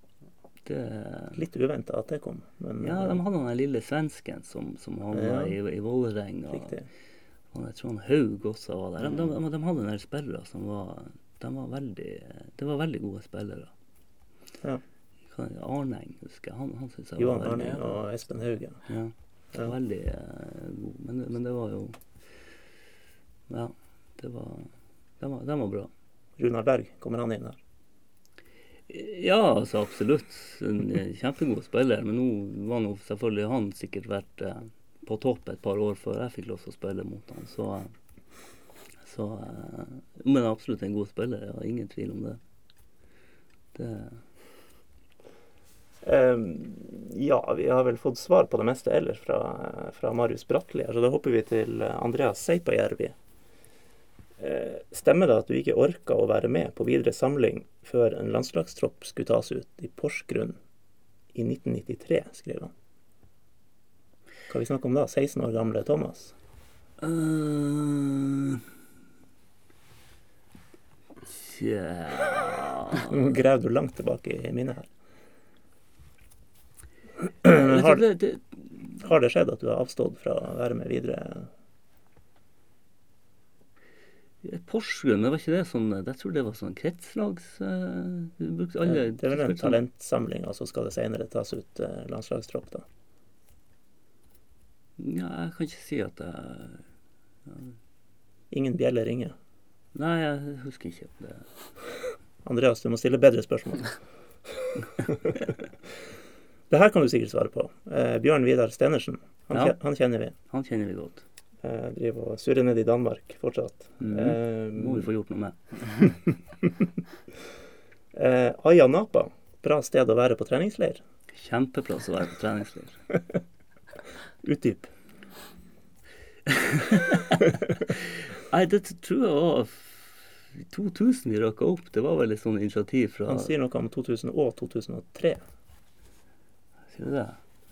Det, litt uventa at det kom. Men ja, de hadde den lille svensken som, som havna Ja. i, i Vålerenga. Jeg tror han Haug også var der. De, de, de hadde en del spillere som var De var veldig Det var veldig gode spillere. Ja. Arneng, husker jeg. Han, han synes jeg Johan var veldig Arning og Espen Haug, ja, Ja. Veldig eh, god. Men, men det var jo Ja, det var De var, var bra. Runar Berg, kommer han inn her? Ja, altså absolutt. En kjempegod spiller. Men nå var nå selvfølgelig han sikkert vært eh, på topp et par år før jeg fikk lov til å spille mot han. Så, eh, så eh, Men absolutt en god spiller, jeg har Ingen tvil om det. Det Um, ja, vi har vel fått svar på det meste ellers fra, fra Marius Bratli så da hopper vi til eh, Andreas Seipajärvi. Eh, stemmer det at du ikke orka å være med på videre samling før en landslagstropp skulle tas ut i Porsgrunn i 1993, skriver han. Hva vi snakker om da? 16 år gamle Thomas? uh, yeah. Nå graver du langt tilbake i minnet her. Men har, har det skjedd at du har avstått fra å være med videre? Porsgrunn, var ikke det sånn Jeg tror det var sånn kretslags... eh, brukte alle, det er vel talentsamling, og så skal det senere tas ut eh, landslagstropp, da. Ja, jeg kan ikke si at jeg Ingen bjelle ringer. Nei, jeg husker ikke. Det. Andreas, du må stille bedre spørsmål. det her kan du sikkert svare på. Eh, Bjørn Vidar Stenersen, han, Ja. han kjenner vi. Han kjenner vi godt. Eh, driver og surrer ned i Danmark fortsatt. Mhm. Må vi få gjort noe med. Eh, eh, Aya Napa, bra sted å være på treningsleir. Kjempeplass å være på treningsleir. Utdyp. Nei, det tror jeg var 2000 vi rocka opp. Det var vel et sånt initiativ fra Han sier noe om 2000 og 2003. Sier du det?